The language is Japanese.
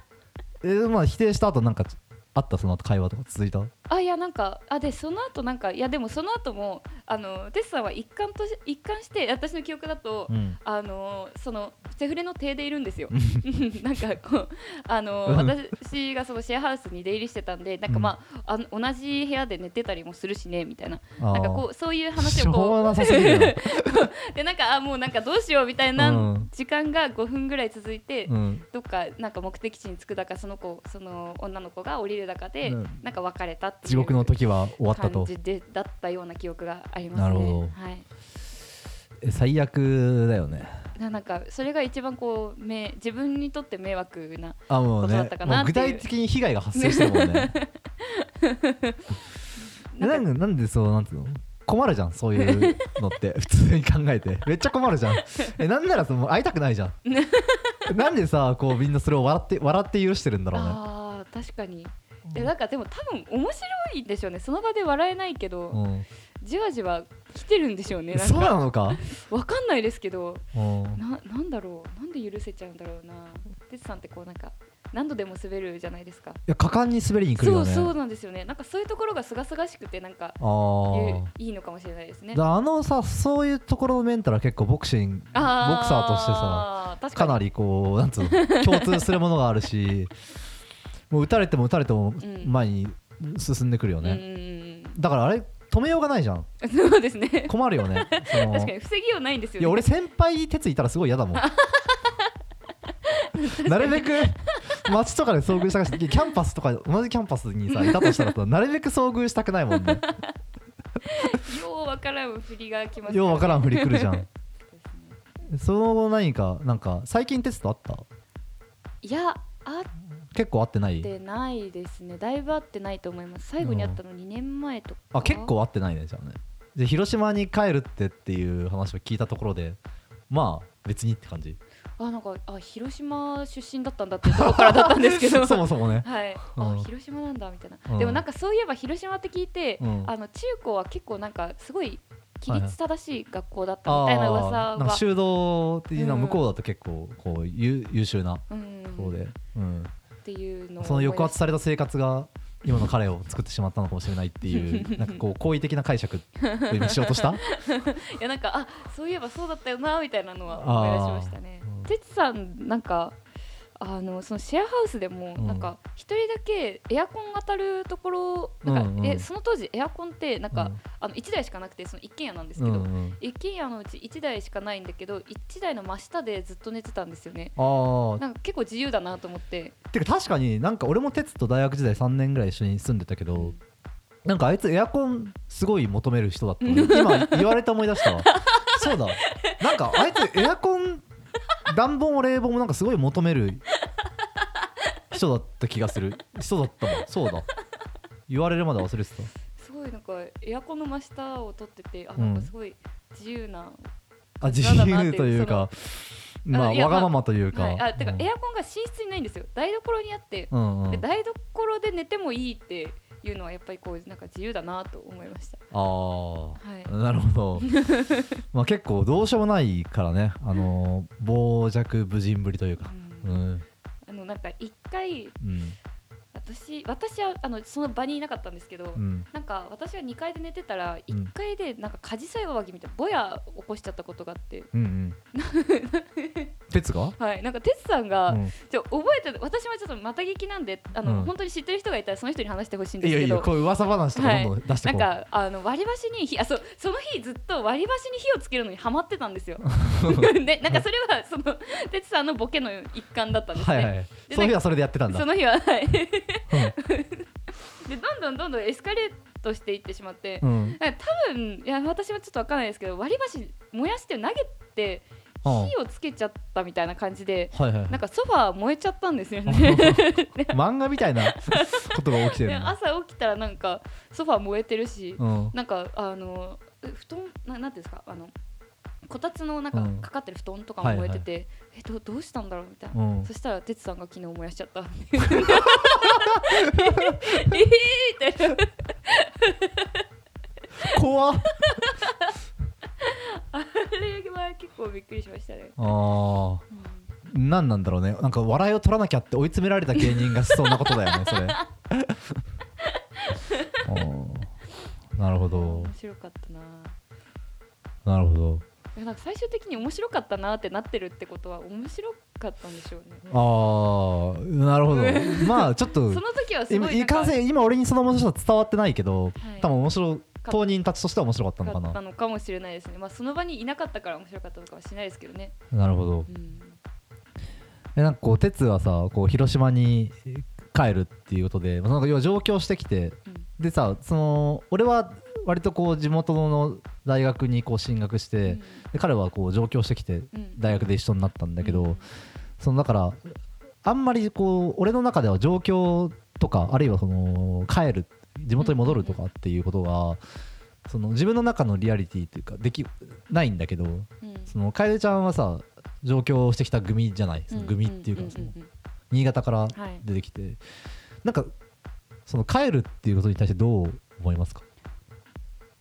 えまあ否定した後なんかあったその後会話とか続いたあいやなんかあでその後なんかいやでもその後もあのテスさんは一貫とし一貫して私の記憶だと、うんあのそのセフレの手でいるんですよ。 なんかこうあのうん私がそのシェアハウスに出入りしてたんでなんかまあ,、あの同じ部屋で寝てたりもするしねみたいなあーなんかこうそういうし話ょをうこがうなさすぎるな でなんかあもうなんかどうしようみたいうなん時間が5分ぐらい続いて、うん どっかなんか目的地に着くだかその子その女の子が降りる秀高で、うんなんか別れたっていう地獄の時は終わったと感じでだったような記憶がありますなねるほどはいえ最悪だよねななんかそれが一番こうめ自分にとって迷惑なあもうことだねったかもなうっ具ていう体的に被害が発生してるもん ねえなんかなんでそうなんていうの困るじゃんそういうのって 普通に考えてめっちゃ困るじゃんえなんならその会いたくないじゃん なんでさこうみんなそれを笑って笑って許してるんだろうねあー確かにいやなんかでも多分面白いんでしょうねその場で笑えないけど、うんじわじわ来てるんでしょうねなんそうなかのか、わかんないですけどうんななんだろうなんで許せちゃうんだろうな哲さんってこうなんか何度でも滑るじゃないですかいや果敢に滑りに来るそようねそうなんですよねなんかそういうところがすがすがしくてなんかあーいいいいのかもしれないですねだからあのさそういうところのメンタルは結構ボクシングボクサーとしてさあー確かかなりこうなんつうの共通するものがある しもう打たれても打たれてもうん前に進んでくるよにね、だからあれ止めようがないじゃんうんうんうんそうですね困るよねその確かに防ぎようないんですよいねや俺先輩に鉄いたらすごい嫌 だもんなるべく街とかで遭遇したかしキャンパスとか同じキャンパスにさいたとしたら さなるべく遭遇したくないもんねようわからん振りが来ますようわからん振り来るじゃそうでんその後何かなんか最近鉄とあった すねいや会っ結構会ってないてないですねだいぶ会ってないと思います最後に会ったの2年前とかあ結構会ってないねじゃあねで広島に帰るってっていう話を聞いたところでまあ別にって感じあなんかあ広島出身だったんだっていうところからだったんですけ どそもそもね はい、うんあ広島なんだみたいな、うんでもなんかそういえば広島って聞いて、うんあの中高は結構なんかすごい規律正しい学校だったみたいな噂あーなんかは、修道っていうのはうん向こうだと結構こう優優秀なうん、方で、うん、っていうのをその抑圧さされた生活が今の彼を作ってしまったのかもしれないっていう なんかこう好意的な解釈を今しようとしたいやなんかあそういえばそうだったよなみたいなのは思い出しましたねあーうん。てつさんなんかあのそのシェアハウスでもうんなんか一人だけエアコン当たるところなんか、うんうんえその当時エアコンってなんか、うんあの1台しかなくてその一軒家なんですうけんど、うん一軒家のうち1台しかないんだけど1台の真下でずっと寝てたんですよねあなんか結構自由だなと思ってあてか確かになんか俺も哲と大学時代3年ぐらい一緒に住んでたけど、なんかあいつエアコンすごい求める人だったね今言われて思い出 したわそうだなんかあいつエアコン暖房も冷房もなんかすごい求める人だった気がする人だったもんそうだ言われるまで忘れてたすごいなんかエアコンの真下を撮っててあうんなんかすごい自由な、あ自なんだなっ由てというかのまああいやわがままというか、はい、あてかうんエアコンが寝室にないんですよ台所にあって、うんうんで台所で寝てもいいっていうのはやっぱりこうなんか自由だなと思いましたああ、はいなる ほどまあ結構どうしようもないからねあの傍若無人ぶりというかううんんあのなんか一回うん私私はあのその場にいなかったんですけど、うんなんか私は2階で寝てたらうん1階でなんか火事騒ぎみたいなぼや起こしちゃったことがあって、うんうん。鉄が？はい、なんか哲さんが、うんちょ覚えて私はちょっとまた聞きなんであの、うん本当に知ってる人がいたらその人に話してほしいんでいすやけいや、どこういう噂話とかどんどん出してなんこう。かあの割り箸に火あそうその日ずっと割り箸に火をつけるのにハマってたんで すよ。でなんかそれはその哲さんのボケの一環だったんですね。はいはい。でその日はそれでやってたんだ。その日ははい。うでどんどんどんどんエスカレートしていってしまって、んうん。なんか多分いや私はちょっとわかんないですけど割り箸燃やして投げてうん火をつけちゃったみたいな感じで。はいはい。な んかソファー燃えちゃったんですよね漫画みたいなことが起きてるでね。朝起きたらなんかソファー燃えてるし、うん。なんかあの布団ななんていうんですかあのこたつのなんうかんかかってる布団とかも燃えてて、えどうどうしたんだろうみたいな、うんそしたら哲さんが昨日燃やしちゃったえーみたいな怖っ。あれは結構びっくりしましたね、ああ。うんなんなんだろうね。なんか笑いを取らなきゃって追い詰められた芸人がしそうなことだよね。 それ。あーなるほど面。白かったななるほど。いやなんか最終的に面白かったなってなってるってことは面白かったんでしょうねああ。なるほど。まあちょっと そ。の時はすご今いないんかかんせん今俺にその面白さ伝わってないけど、はい多分面白い当人たちとしては面白かったのかかっなたのかもしれないですねまあその場にいなかったから面白かったのかもしれないですけどねなるほどうんえなんかこう哲はさこう広島にえ帰るっていうことで、まあ、なんか要は上京してきてうんでさその俺は割とこう地元の大学にこう進学して、で彼はこう上京してきてうん大学で一緒になったんだけど、そのだからあんまりこう俺の中では上京とかあるいはその帰る地元に戻るとかっていうことがその自分の中のリアリティっていうかできないんだけどうんその楓ちゃんはさ上京してきた組じゃないその組っていうかんんそのんん新潟からはい出てきて、なんかその帰るっていうことに対してどう思いますか、